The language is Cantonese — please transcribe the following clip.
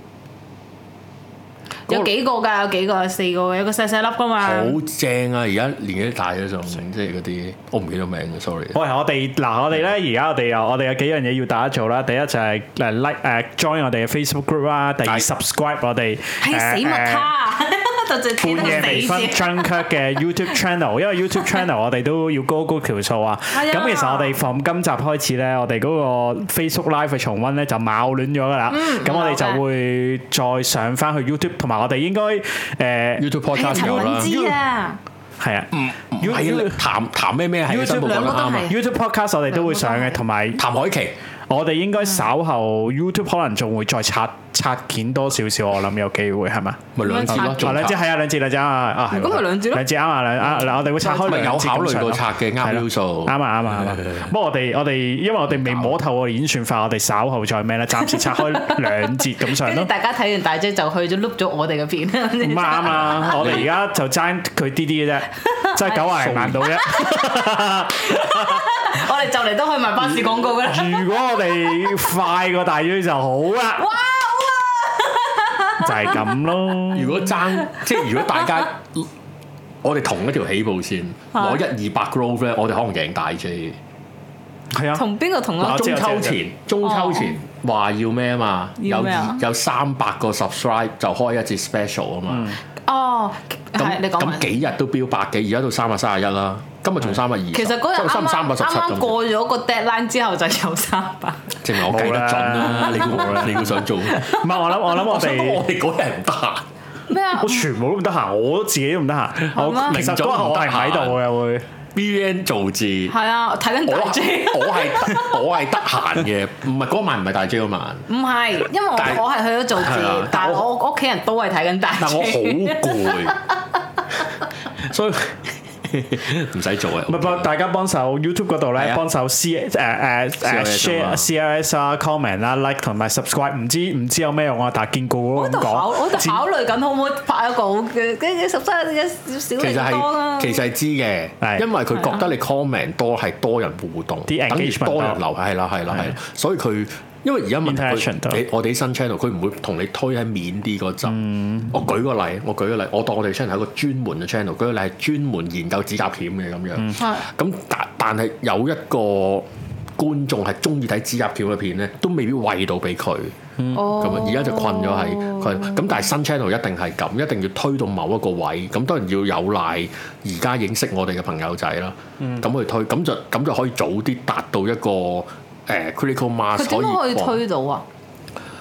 有幾個㗎？有幾個？有四個嘅，有個細細粒㗎嘛。好正啊！而家年紀大咗仲即係嗰啲，我唔記得名嘅，sorry。喂，我哋嗱，我哋咧而家我哋有我哋有幾樣嘢要大家做啦。第一就係誒 like 誒 join 我哋嘅 Facebook group 啦，第二係 subscribe 我哋係誒哎死物誒卡， 就直接半夜微死醺字。 Junker 嘅 YouTube channel，因為 YouTube channel 我哋都要高高條數啊。係啊咁其實我哋從今集開始咧，我哋嗰個 Facebook Live 嘅重温咧就貌亂咗噶啦。嗯咁我哋就會再上翻去 YouTube，同埋我哋應該誒 YouTube 係 podcast 陳有啦敏，之啊，係啊唔係啊，談談咩咩係 YouTube 啊真冇講得啱兩個都啊係。 YouTube podcast 我哋都會上嘅，同埋。譚海琪我哋應該稍嗯後 YouTube 可能仲會再拆拆件多少少，我諗有機會係嘛？咪兩次咯，兩啊仲兩隻拍係啊，兩隻兩隻啊啊係喎。咁咪兩隻咯兩隻啱啊，兩啊嗱，我哋會拆開咪兩有隻考咁慮上過咯拆嘅係啦啱 U 數。啱啊啱啊 啱啊！不過我哋我哋因為我哋未摸透我哋演算法，我哋稍後再咩 咧？暫時拆開兩節咁上跟住咯。大家睇完大姐就去咗碌咗我哋嘅片，唔啱 啊！我哋而家就爭佢啲 啲嘅啫，即係九廿萬到啫。我哋就嚟都可以賣巴士廣告噶啦。如果我哋快過大 U 就好啦， 哇！就係咁咯。 如果爭，即係如果大家我哋同一條起步 線，攞一二百 growth 咧，我哋可能贏大 J。係好啊啊，，同邊個同嗱啊我？知中我知秋我知前，中秋前話要咩啊嘛？哦要有咩啊有三百個 subscribe 就開一節 special 啊嗯嘛。哦，係咁你講埋咁。幾日都標百幾，而家到三百三十一啦，今日仲三百二十，其實嗰日今日啱三三百啱十啱七啱咁，過咗個 deadline 之後就有三百，證明我計得準啦。你啦估你估想做咩？唔係我諗我諗我我想講哋我。哋嗰日唔得閒，咩啊我？全部都唔得閒，我自己都唔得閒。我其實嗰日我係唔喺度嘅會。 B N 造 字，係啊，睇緊我大 J。我係我係得閒嘅，唔係嗰晚唔係大 J 嗰晚，唔係，因為我但係我係去咗做係啊字，但係我我屋企人都係睇緊大 J。但我好攰，所以唔使做啊。唔係幫大家幫手 YouTube 嗰度係咧啊，幫手 C 誒誒誒 CLS 啊嘛 share CLS 啊 comment 啦 like 同埋 subscribe，唔知唔知有咩用啊？但係見 過我咯喺咁度考，我喺講，度考慮緊可唔可以拍一個好嘅，跟住十三嘅少其實少多啦係。其實係知嘅，係因為佢覺得你 comment 多係多人互動，啲等於 engagement 多人多留係啦係啦係啦，所以佢。因為而家問題佢 Interaction 多你我哋啲新 channel，佢唔會同你推喺面啲嗰陣。嗯我舉個例，我舉個例，我當我哋 channel 係一個專門嘅 channel，舉個例係專門研究指甲鉗嘅咁嗯樣。係咁但但係有一個觀眾係中意睇指甲鉗嘅片咧，都未必喂到俾佢。哦咁啊，而家就困咗喺佢。咁但係新 channel 一定係咁，一定要推到某一個位。咁當然要有賴而家認識我哋嘅朋友仔啦。咁去推，咁就咁就可以早啲達到一個誒 critical 佢 mass，點樣可啊以以推到啊？